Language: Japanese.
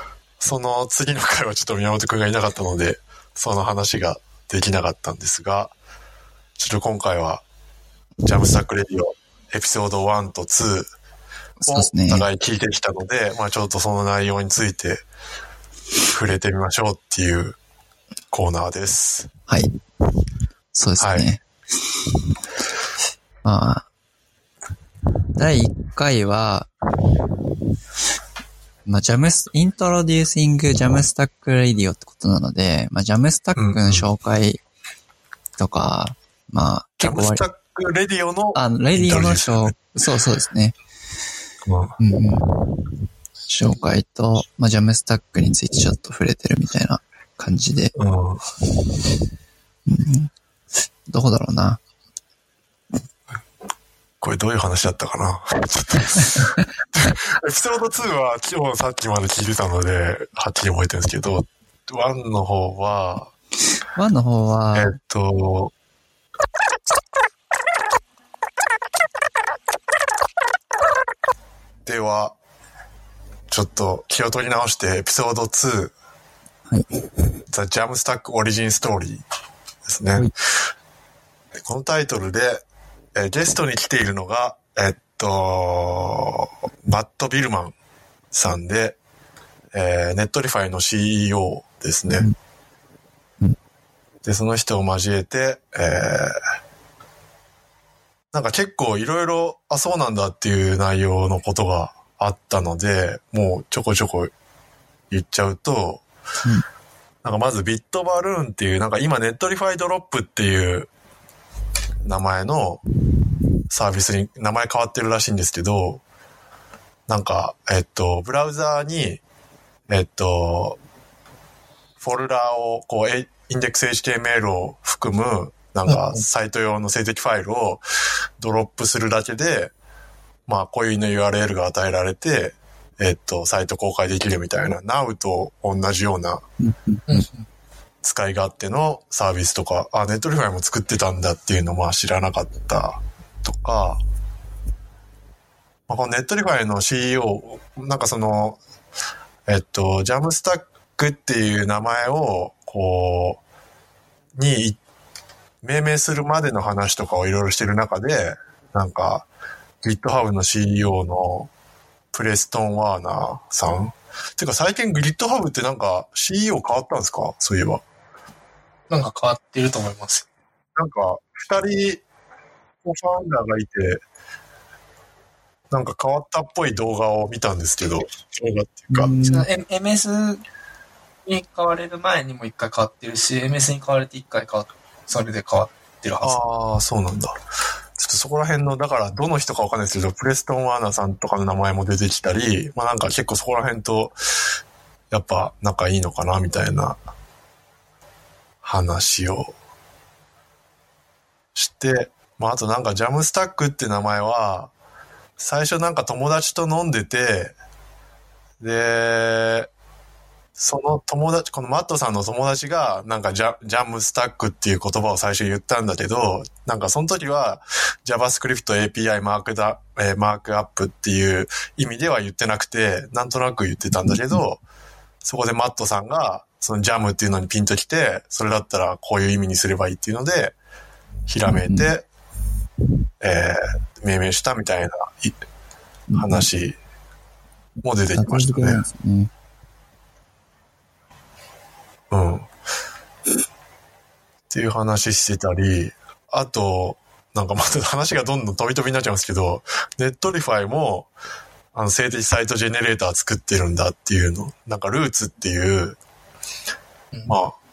その次の回はちょっと宮本くんがいなかったので、その話ができなかったんですが、ちょっと今回は、ジャムスタックレディオエピソード1と2をお。互い聞いてきたので、まあちょっとその内容について触れてみましょうっていうコーナーです。はい。そうですね。まあ、第1回は、まあ、ジャムス、イントロデューシングジャムスタックレディオってことなので、まあ、ジャムスタックの紹介とか、まあ、ジャムスタックレディオの、あ、レディオの紹、そうそうですね。うんうん。紹介と、まあ、ジャムスタックについてちょっと触れてるみたいな感じで、うん、うん、どこだろうな。これどういう話だったかな？エピソード2は今日さっきまで聞いてたので、はっきり覚えてるんですけど、1の方は、ワンの方は、えっと、では、ちょっと気を取り直してエピソード2、はい。The Jamstack Origin Story ですね。はいでこのタイトルで、えーゲストに来ているのが、えっと、マット・ビルマンさんで、えーネットリファイの CEO ですね。うん。で、その人を交えて、えーなんか結構いろいろ、あ、そうなんだっていう内容のことがあったので、もうちょこちょこ言っちゃうと、うん。なんかまずビットバルーンっていう、なんか今ネットリファイドロップっていう名前のサービスに名前変わってるらしいんですけど、なんか、えっと、ブラウザーに、えっと、フォルダーを、こう、えインデックス HTML を含む、なんか、サイト用の静的ファイルをドロップするだけで、まあ、固有の URL が与えられて、えっと、サイト公開できるみたいな、Now と同じような。使い勝手のサービスとか、あ、ネットリファイも作ってたんだっていうのも知らなかった。とか、まあ、このネットリファイの CEO、なんかその、えっと、ジャムスタックっていう名前を、こう、に命名するまでの話とかをいろいろしてる中で、なんか、GitHub の CEO のプレストン・ワーナーさん。ていうか最近 GitHub ってなんか CEO 変わったんですか？そういえば。なんか変わってると思います。なんか、二人、コファウンダーがいて、なんか変わったっぽい動画を見たんですけど、動画っていうか、MS に変われる前にも一回変わってるし、MS に変われて一回変わっそれで変わってるはず。ああ、そうなんだ。ちょっとそこら辺の、だからどの人かわかんないですけど、プレストン・ワーナーさんとかの名前も出てきたり、まあなんか結構そこら辺と、やっぱ仲いいのかな、みたいな話をして、まああとなんかジャムスタックって名前は、最初なんか友達と飲んでて、で、その友達、このマットさんの友達が、なんかジャジャムスタックっていう言葉を最初言ったんだけど、なんかその時は JavaScript API マークだ、えーマークアップっていう意味では言ってなくて、なんとなく言ってたんだけど、そこでマットさんが、そのジャムっていうのにピンときて、それだったらこういう意味にすればいいっていうので、ひらめいて、えー命名したみたいない話も出てきましたね。ね。うん。っていう話してたり、あと、なんかまた話がどんどん飛び飛びになっちゃうんですけど、ネットリファイも、あの、静的サイトジェネレーター作ってるんだっていうの。なんか、ルーツっていう、うんまあ、